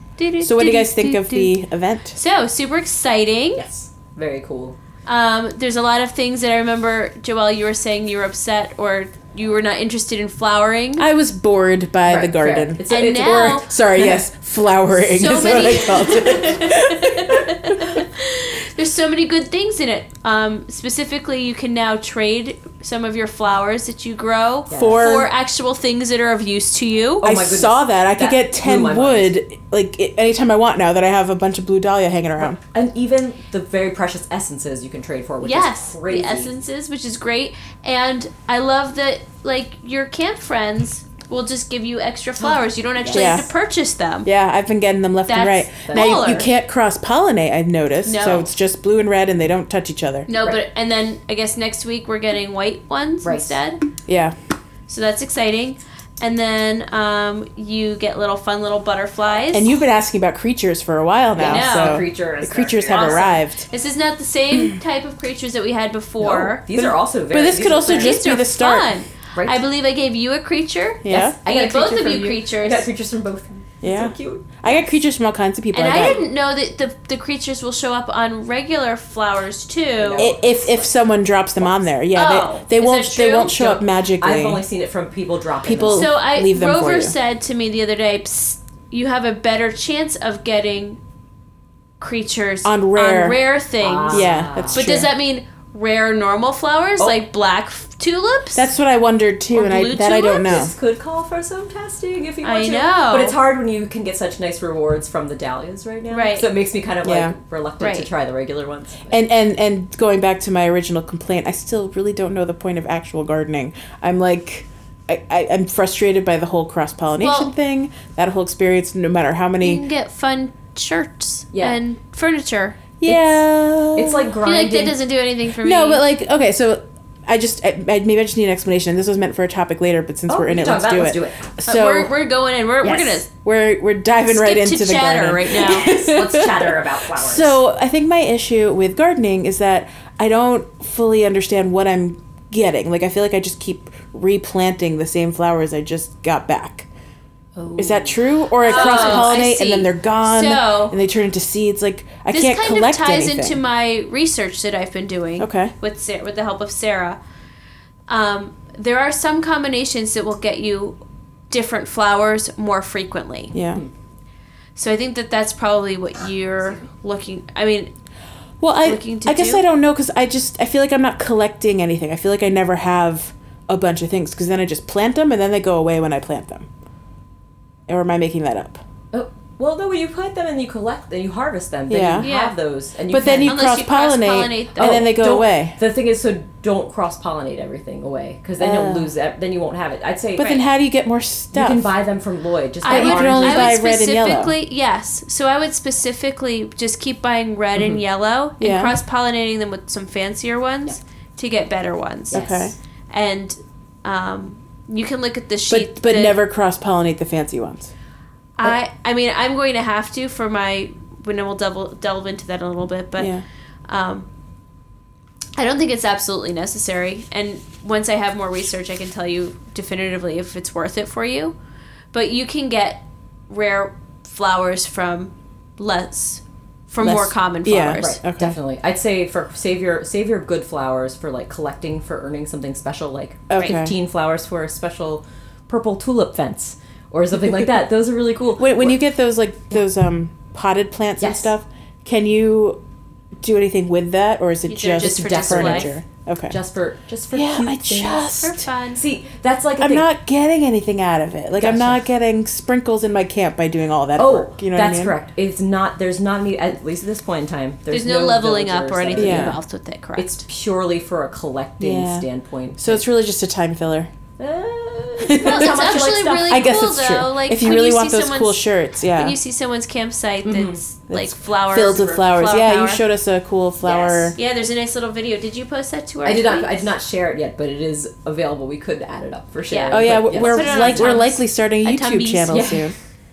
So, what do you guys think of the event? So, super exciting. Yes. Very cool. Um, there's a lot of things that I remember, Joelle, you were saying you were upset or you were not interested in flowering. I was bored by Right, the garden. fair. It's a, And it's a- now- Or, sorry, yes, flowering So is what many- I called it. There's so many good things in it. Um, specifically, you can now trade some of your flowers that you grow Yes. For- for actual things that are of use to you. I Oh goodness, saw that. I could that get ten blew my wood like i- anytime I want now that I have a bunch of blue dahlia hanging around. and even the very precious essences you can trade for, which yes, is crazy. the essences, which is great, and I love that like your camp friends will just give you extra Oh, flowers. You don't actually have Yeah. to purchase them. Yeah, I've been getting them left and That's right. Now you, you baller. can't cross pollinate. I've noticed, so No. it's just blue and red, and they don't touch each other. No, Right. but and then I guess next week we're getting white ones Right. instead. Yeah, So that's exciting. And then um, you get little fun little butterflies. and you've been asking about creatures for a while now, know. so The creature the is creatures have awesome. arrived. This is not the same type of creatures that we had before. No, these are also very. But this these could are also very- just These be are the start. fun. Right. I believe I gave you a creature. Yeah. I got a gave both creature of from you creatures. I got creatures from both. Yeah. So cute. I got creatures from all kinds of people. And I I got- didn't know that the, the creatures will show up on regular flowers too. I- if if someone drops them on there, yeah, Oh, they, is they won't that they true? won't show up magically. I've only seen it from people dropping. People- them. So I Leave them for Rover you. said to me the other day, Psst, "You have a better chance of getting creatures On rare. things." Ah. yeah, that's But true. does that mean rare normal flowers Oh. like black f- tulips? That's what I wondered too, Or and I blue that I don't tulips? know. This could call for some testing if you I want to. know. But it's hard when you can get such nice rewards from the dahlias right now. Right. So it makes me kind of Yeah. like reluctant to Right. try the regular ones. And and and going back to my original complaint, I still really don't know the point of actual gardening. I'm like. I, I, I'm frustrated by the whole cross pollination Well- Mm, thing, that whole experience, no matter how you many. can get fun shirts Yeah. and furniture. yeah. It's like I feel like that grinding. doesn't do anything for me. No, but like, okay, so I just, I, I, maybe I just need an explanation. This was meant for a topic later, but since Oh, we're in we it, can let's talk do, about it. it. Uh, So we're, we're going and we're, we're gonna Yes. we're we're diving right skip into to the chatter garden. right now. Let's, let's chatter about flowers. So I think my issue with gardening is that I don't fully understand what I'm getting. Like I feel like I just keep replanting the same flowers I just got back. Is that true? Or I cross Oh, I pollinate see. and then they're gone So- and they turn into seeds. Like I this can't kind of collect ties anything. into my research that I've been doing. Okay. With Sa- with the help of Sarah, um, there are some combinations that will get you different flowers more frequently. yeah. So I think that that's probably what you're looking. I mean, Well, I looking to I guess do? I don't know because I just I feel like I'm not collecting anything. I feel like I never have a bunch of things because then I just plant them and then they go away when I plant them. Or am I making that up? Oh, well, no, when you plant them and you collect and you harvest them, then Yeah. you Yeah. have those. And you But then can- Oh, you Unless cross you pollinate cross-pollinate and then they go Don't- away. The thing is, so don't cross pollinate everything away because then Oh. you'll lose that. Then you won't have it. I'd say But then how do you get more stuff? you can buy them from Lloyd. Just I But buy would, you can oranges. only I would buy red and specifically, yellow. Yes. So I would specifically just keep buying red and yellow and Mm-hmm. Yeah. cross pollinating them with some fancier ones to get better ones. okay. And um, you can look at the sheet. But but that never cross pollinate the fancy ones. I I mean I'm going to have to for my when we'll double delve into that a little bit, but yeah. um, I don't think it's absolutely necessary. And once I have more research, I can tell you definitively if it's worth it for you. But you can get rare flowers from less, from Less- more common yeah, flowers. Right, Okay. definitely. I'd say for save your save your good flowers for like collecting for earning something special, like Okay. fifteen flowers for a special purple tulip fence or something like that. Those are really cool. When when you get those like those um potted plants and Yes. stuff, can you do anything with that or is it They're just, just for deck display. furniture? Okay. just for just for yeah, cute I things. For just fun. see that's like a I'm thing. not getting anything out of it. Like I'm Gotcha. not getting sprinkles in my camp by doing all that Oh, work. You know that's what I mean? correct. It's not. There's not any. At least at this point in time, there's, There's, no, leveling up villagers or that are anything Yeah. involved with it, correct? It's purely for a collecting Yeah. standpoint. So it's really just a time filler. Uh, well, that's it's how much you like actually stuff. really I guess cool it's true. though. Like if you when really you want see those cool someone's- shirts, yeah. When you see someone's campsite that's like That's flowers filled with flowers. flower yeah, power. you showed us a cool flower. Oh, Yeah, there's a nice little video. Did you post that to our? I did not. tweet? I did not share it yet, but it is available. We could add it up for sure. Yeah. Oh yeah, but yes. we're Put it on like we're Tumblr. likely starting a On YouTube Tumblr. channel Yeah. soon.